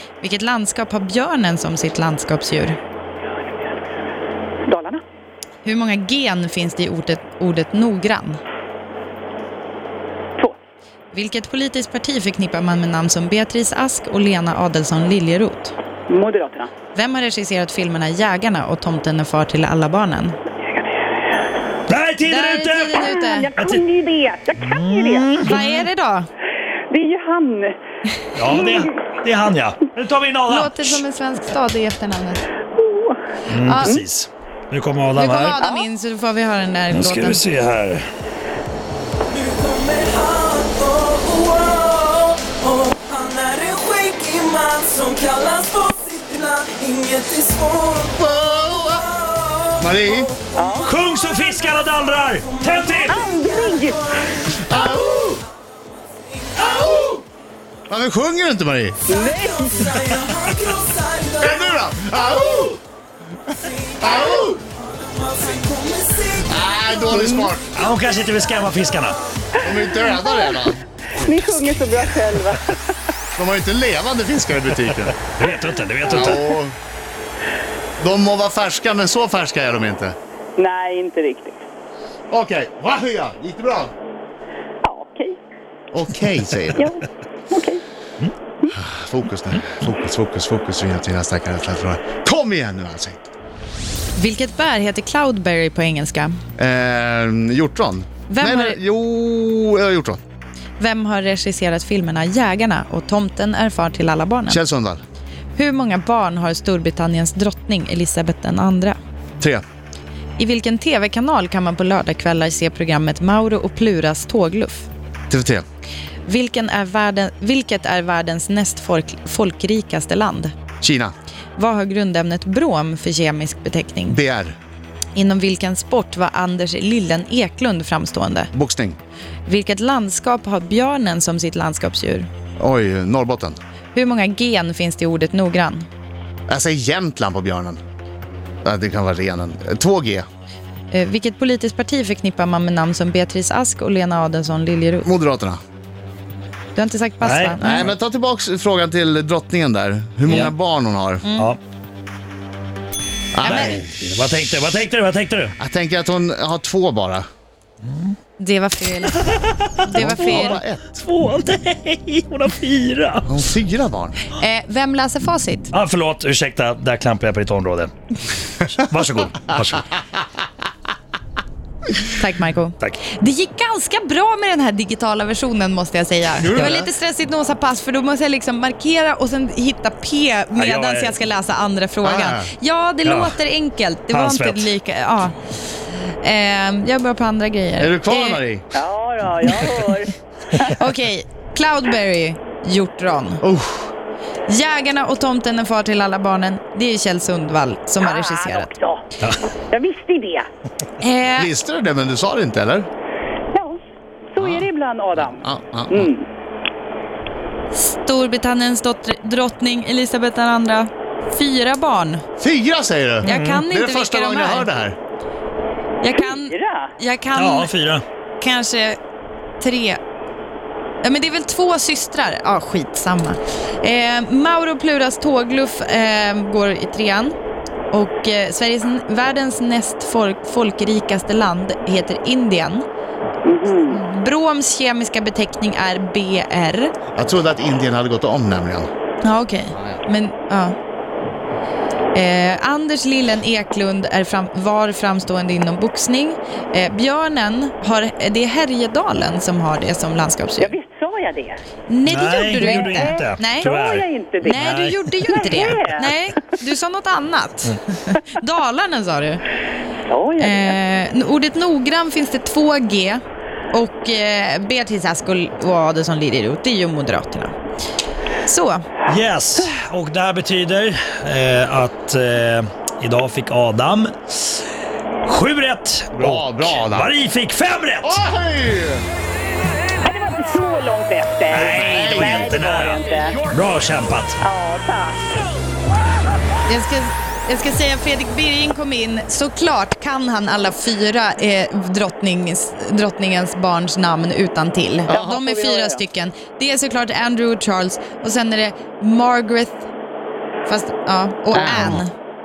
Vilket landskap har björnen som sitt landskapsdjur? Dalarna. Hur många gen finns det i ordet, ordet noggrann? Två. Vilket politiskt parti förknippar man med namn som Beatrice Ask och Lena Adelsohn Liljeroth? Moderaterna. Vem har regisserat filmerna Jägarna och Tomten är far till alla barnen? Där är tiden Där är ute! tiden ute! Jag kan ju det! Jag kan ju det! Vad är det då? Mm. Det är ju han. Ja, det, det är han ja. Nu tar vi in Adam. Låter som en svensk stad i efternamnet. Mm, precis. Nu kommer Nu Adam kommer här. Adam in så då får vi höra den där Nu ska låten. vi se här. Nu kommer han, oh, oh, oh, oh. Han är en skäggig man som kallas på sitt namn Inget är svårt, Marie? Sjung så fiskarna dallrar! Tänd till! Ah. Aldrig! Au! Au! Varför sjunger du inte Marie? krossar jag, han krossar Kom jag nu då! Au! Au! Man sen kommer segra Nej, dålig smak. Ja, hon kanske inte vill skrämma fiskarna. De är ju döda redan. Ni sjunger så bra själva. De har ju inte levande fiskar i butiken. Det vet du inte, det vet du inte. Ja. De må vara färska, men så färska är de inte. Nej, inte riktigt. Okej, okay. gick det bra? Ja, okej. Okej, säger du. Ja, okej. Fokus nu. Fokus, fokus, fokus. Vi har till nästa karaktär. Kom igen nu alltså. Vilket bär heter cloudberry på engelska? Eh, hjortron? Vem nej, har- nej, Jo, eh, hjortron. Vem har regisserat filmerna Jägarna och Tomten är far till alla barnen? Kjell Sundvall. Hur många barn har Storbritanniens drottning Elisabeth II? Tre. I vilken tv-kanal kan man på lördagkvällar se programmet Mauro och Pluras tågluff? TV3. Vilken är världen, vilket är världens näst folk, folkrikaste land? Kina. Vad har grundämnet brom för kemisk beteckning? BR. Inom vilken sport var Anders Lillen Eklund framstående? Boxning. Vilket landskap har björnen som sitt landskapsdjur? Oj, Norrbotten. Hur många gen finns det i ordet noggrann? Jag säger Jämtland på björnen. Ja, Det kan vara renen. 2G. Eh, vilket politiskt parti förknippar man med namn som Beatrice Ask och Lena Adelsohn Liljeroth? Moderaterna. Mm. Du har inte sagt pass, Nej. va? Nej, men ta tillbaks frågan till drottningen där. Hur många Ja. barn hon har. Ja. Ah, Mm. Nej, Vad tänkte du? Vad tänkte du? Vad tänkte du? Jag tänker att hon har två bara. Det var fel. Det var Hon fel. har ett. Två? Nej, hon har fyra. Hon har fyra barn. Eh, vem läser facit? Ah, förlåt, ursäkta. Där klampade jag på ditt område. Varsågod. Varsågod. Tack, Marco. Tack. Det gick ganska bra med den här digitala versionen måste jag säga. du Det det? var lite stressigt att nåsa pass för då måste jag liksom markera och sen hitta P medan jag är- jag ska läsa andra frågan. Ah. Ja, det Ja. låter enkelt. Det var inte Handsvett. lika... Ja. Ehm, jag börjar på andra grejer. Är du kvar, Eh, Marie? Ja, då, jag hör. Okej, Cloudberry, hjortron. Usch. Jägarna och tomten är far till alla barnen. Det är Kjell Sundvall som har regisserat. Fan också. Jag visste ju det. Eh, Visste du det, men du sa det inte, eller? Ja, så är det ibland, Adam. Ja, ja, ja. Mm. Eh, Storbritanniens dotter, drottning Elisabeth II. Fyra barn. Fyra, säger du? Mm. Jag kan Det är inte det första vilka de gången jag hör det är. här. Jag kan, Fyra? jag kan Ja, fyra. kanske tre. Ja, men det är väl två systrar? Ja, skitsamma. Eh, Mauro Pluras tågluff eh, går i trean. Och eh, Sveriges, världens näst folk, folkrikaste land heter Indien. Broms kemiska beteckning är BR. Jag trodde att Indien hade gått om nämligen. Ja, okej. Men, ja. Eh, Anders Lillen Eklund är fram, var framstående inom boxning. Eh, björnen, har, det är Härjedalen som har det som landskapsdjur. Jag visst sa jag det? Nej, det Nej, gjorde det du gjorde inte. jag inte. Nej. Tyvärr. Sa jag inte det? Nej, du Nej. gjorde ju inte det. Nej. Nej, du sa något annat. Mm. Dalarna sa du. Sa jag det? Eh, n- ordet noggrann finns det två G och eh, Beatrice Ask och- och Adelsohn Liljeroth, det är ju Moderaterna. Så, Yes, och det här betyder eh, att eh, idag fick Adam sju rätt. Bra, och bra, Adam. Marie fick fem rätt! Oj! Nej, det var inte så långt efter. Nej, det var inte nära. inte. Bra kämpat! Ja, tack. jag ska, jag ska säga Fredrik Birging kom in. Såklart kan han alla fyra eh, drottnings, drottningens barns namn utan till. De får är vi göra fyra det. stycken. Det är såklart Andrew och Charles och sen är det Margaret fast, ja, och Anne.